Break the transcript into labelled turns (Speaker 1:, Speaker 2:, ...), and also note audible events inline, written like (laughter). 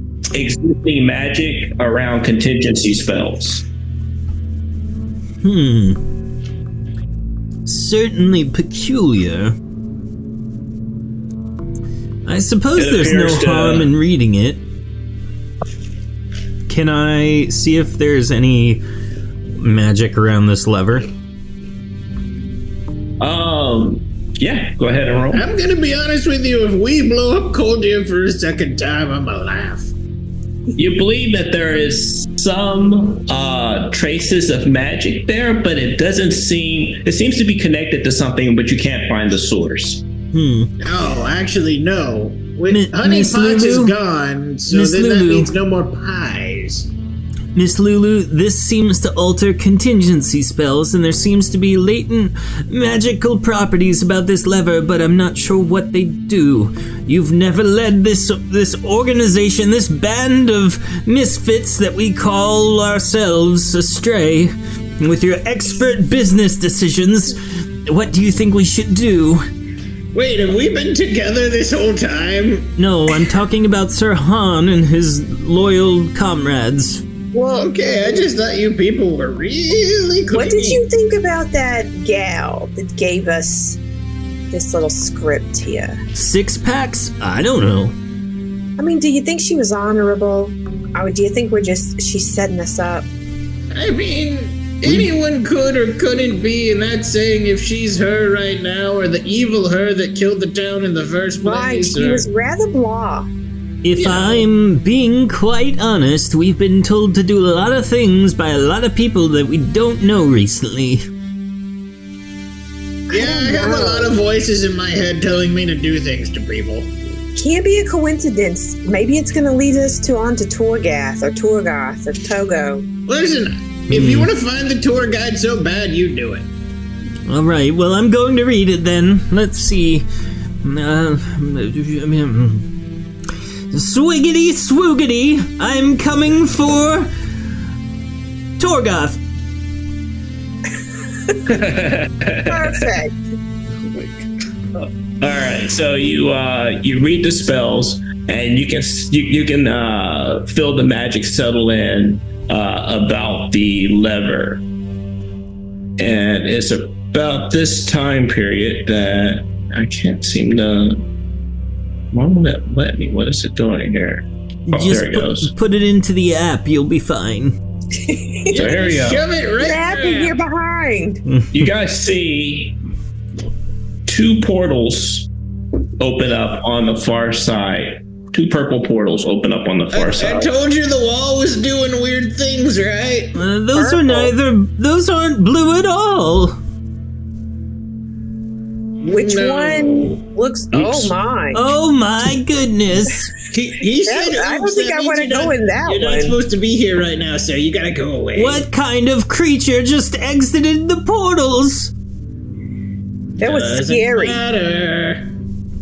Speaker 1: existing magic around contingency spells.
Speaker 2: Hmm. Certainly peculiar. I suppose
Speaker 1: It
Speaker 2: there's no
Speaker 1: appears to-
Speaker 2: harm in reading it.
Speaker 3: Can I see if there's any magic around this lever?
Speaker 1: Um, yeah, go ahead and roll.
Speaker 4: I'm gonna be honest with you. If we blow up Coldier for a second time, I'ma laugh.
Speaker 1: You believe that there is some uh, traces of magic there, but it doesn't seem. It seems to be connected to something, but you can't find the source.
Speaker 4: No, actually, no. When
Speaker 2: Mi-
Speaker 4: Honey
Speaker 2: Miss
Speaker 4: Potch is
Speaker 2: Lulu?
Speaker 4: gone, so
Speaker 2: Miss
Speaker 4: then that
Speaker 2: Lulu?
Speaker 4: means no more pies.
Speaker 2: Miss Lulu, this seems to alter contingency spells, and there seems to be latent magical properties about this lever, but I'm not sure what they do. You've never led this this organization, this band of misfits that we call ourselves astray. With your expert business decisions, what do you think we should do?
Speaker 4: Wait, have we been together this whole time?
Speaker 2: No, I'm talking about Sir Han and his loyal comrades.
Speaker 4: Well, okay, I just thought you people were really clean.
Speaker 5: What did you think about that gal that gave us this little script here?
Speaker 2: Six packs? I don't know.
Speaker 5: I mean, do you think she was honorable, or do you think we're just she's setting us up?
Speaker 4: I mean, anyone could or couldn't be, and that's saying if she's her right now or the evil her that killed the town in the first
Speaker 5: Right?
Speaker 4: place.
Speaker 5: She
Speaker 4: or-
Speaker 5: was rather blah.
Speaker 2: If I'm being quite honest, we've been told to do a lot of things by a lot of people that we don't know recently.
Speaker 4: yeah, I have a lot of voices in my head telling me to do things to people.
Speaker 5: Can't be a coincidence. Maybe it's going to lead us to on to Torgath or Torgoth or Togo.
Speaker 4: Listen, if
Speaker 5: Hmm.
Speaker 4: you want to find the tour guide so bad, you do it.
Speaker 2: All right, well, I'm going to read it then. Let's see. Uh, I mean, swiggity swoogity, I'm coming for Torgoth.
Speaker 5: Perfect.
Speaker 1: All right, so you uh, you read the spells, and you can you, you can uh, feel the magic settle in uh, about the lever, and it's about this time period that I can't seem to. Why won't it let me? What is it doing here? Oh,
Speaker 2: Just
Speaker 1: there it
Speaker 2: put- (laughs)
Speaker 1: goes.
Speaker 2: put it into the app, you'll be fine.
Speaker 1: So here we go.
Speaker 4: Shove it right
Speaker 5: What happened? You're behind.
Speaker 1: you guys see two portals open up on the far side. Two purple portals open up on the far
Speaker 4: I
Speaker 1: side.
Speaker 4: told you the wall was doing weird things, right?
Speaker 2: Uh, those are neither. Those aren't blue at all.
Speaker 5: Which
Speaker 6: No.
Speaker 5: one looks? Oh my!
Speaker 2: Oh my goodness.
Speaker 4: He, he said,
Speaker 5: I don't
Speaker 4: "Oops,
Speaker 5: think
Speaker 4: that
Speaker 5: I
Speaker 4: means
Speaker 5: wanna
Speaker 4: you're not-
Speaker 5: go in that
Speaker 4: You're
Speaker 5: one."
Speaker 4: not supposed to be here right now, sir. You gotta go away.
Speaker 2: What kind of creature just exited the portals?
Speaker 5: that was
Speaker 4: Doesn't
Speaker 5: scary.
Speaker 4: matter.